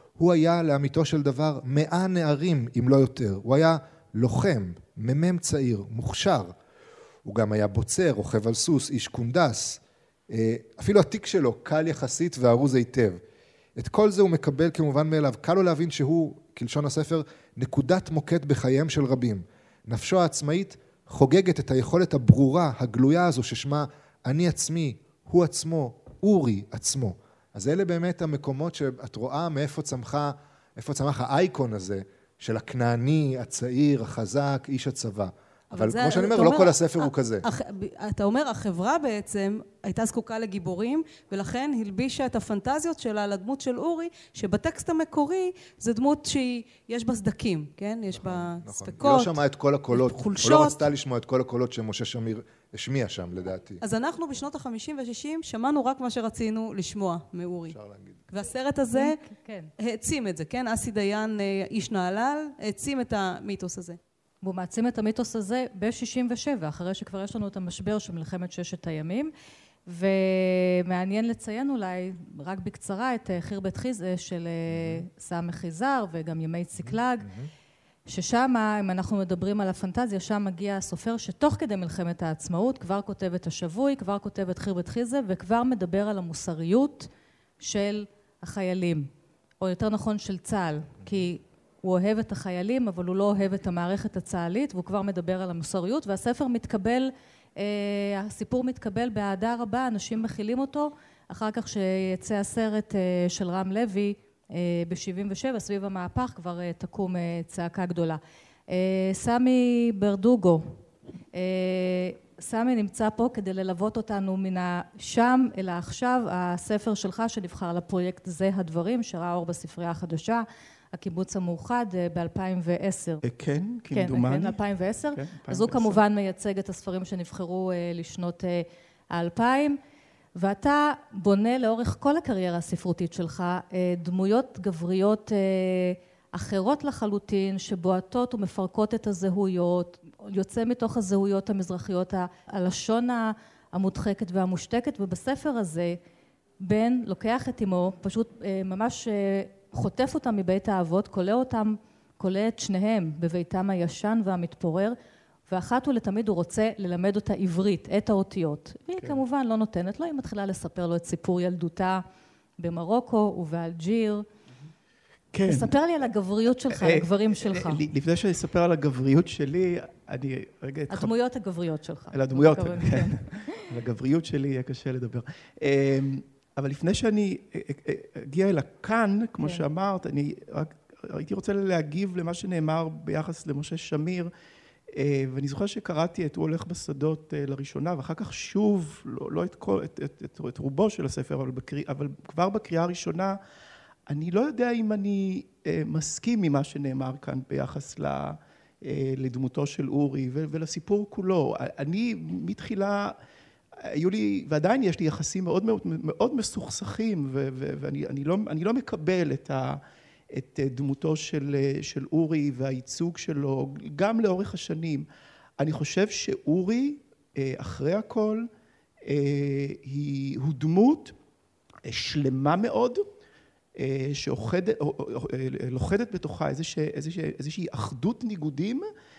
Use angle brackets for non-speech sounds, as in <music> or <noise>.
הוא היה לאמיתו של דבר מאה נערים, אם לא יותר. הוא היה לוחם, מ"מ צעיר, מוכשר. הוא גם היה בוצר, רוכב על סוס, איש קונדס. אה, אפילו התיק שלו קל יחסית וארוז היטב. את כל זה הוא מקבל כמובן מאליו. קל לו להבין שהוא, כלשון הספר, נקודת מוקד בחייהם של רבים. נפשו העצמאית חוגגת את היכולת הברורה, הגלויה הזו, ששמה אני עצמי, הוא עצמו, אורי עצמו. אז אלה באמת המקומות שאת רואה מאיפה צמחה, איפה צמח האייקון הזה של הכנעני, הצעיר, החזק, איש הצבא. אבל, זה, כמו שאני אומר, לא אומר, כל הספר הוא כזה. אתה אומר, החברה בעצם הייתה זקוקה לגיבורים, ולכן הלבישה את הפנטזיות שלה לדמות של אורי, שבטקסט המקורי זה דמות שיש בה סדקים, כן? יש נכון, בה נכון. ספקות, היא לא שמעה את כל הקולות, חולשות. או לא רצתה לשמוע את כל הקולות שמשה שמיר השמיע שם, לדעתי. אז אנחנו בשנות ה-50 וה-60 שמענו רק מה שרצינו לשמוע מאורי. אפשר להגיד. והסרט הזה כן. העצים את זה, כן? אסי דיין, אה, איש נהלל, העצים את המיתוס הזה. והוא מעצים את המיתוס הזה ב-67, אחרי שכבר יש לנו את המשבר של מלחמת ששת הימים. ומעניין לציין אולי, רק בקצרה, את אה, חיר בית חיזה של אה, סמך יזהר וגם ימי ציקלג, ששם, אם אנחנו מדברים על הפנטזיה, שם מגיע הסופר שתוך כדי מלחמת העצמאות כבר כותב את השבוי, כבר כותב את חיר בית חיזה וכבר מדבר על המוסריות של החיילים, או יותר נכון של צה"ל, כי הוא אוהב את החיילים, אבל הוא לא אוהב את המערכת הצה"לית, והוא כבר מדבר על המוסריות, והספר מתקבל, אה, הסיפור מתקבל באהדה רבה, אנשים מכילים אותו, אחר כך שיצא הסרט אה, של רם לוי אה, ב-77, סביב המהפך, כבר תקום צעקה גדולה. סמי ברדוגו, סמי נמצא פה כדי ללוות אותנו מן השם אל העכשיו, הספר שלך שנבחר לפרויקט זה הדברים, שראה אור בספרייה החדשה, הקיבוץ המאוחד אה, ב-2010. אה, כן, כמדומני. כן, 2010. כן, אז הוא כמובן מייצג את הספרים שנבחרו אה, לשנות האלפיים. ואתה בונה לאורך כל הקריירה הספרותית שלך דמויות גבריות אחרות לחלוטין, שבועטות ומפרקות את הזהויות, יוצא מתוך הזהויות המזרחיות, הלשון המודחקת והמושתקת, ובספר הזה בן לוקח את אמו, פשוט ממש חוטף אותם מבית האבות, כולא אותם, כולא את שניהם בביתם הישן והמתפורר, ואחת ולתמיד הוא רוצה ללמד אותה עברית, את האותיות. והיא כן. כמובן לא נותנת לו, היא מתחילה לספר לו את סיפור ילדותה במרוקו ובאלג'יר. כן. תספר לי על הגבריות שלך, על אה, הגברים שלך. אה, לפני שאני אספר על הגבריות שלי, אני רגע... הדמויות הגבריות שלך. על הדמויות, כן. <laughs> על הגבריות שלי יהיה קשה לדבר. אבל לפני שאני אגיע אל הכאן, כמו כן. שאמרת, אני רק הייתי רוצה להגיב למה שנאמר ביחס למשה שמיר, אה, ואני זוכר שקראתי את הוא הולך בשדות אה, לראשונה, ואחר כך שוב, לא, לא את, כל, את, את, את, את רובו של הספר, אבל, בקריא, אבל כבר בקריאה הראשונה, אני לא יודע אם אני אה, מסכים ממה שנאמר כאן ביחס ל... לדמותו של אורי ולסיפור כולו. אני מתחילה היו לי, ועדיין יש לי יחסים מאוד מאוד, מאוד מסוכסכים, ואני אני לא, לא מקבל את, ה, את דמותו של, של אורי והייצוג שלו, גם לאורך השנים. אני חושב שאורי, אה, אחרי הכל, אה, היא, הוא דמות שלמה מאוד, אה, שלוכדת בתוכה איזושהי, איזושהי, איזושהי אחדות ניגודים אה,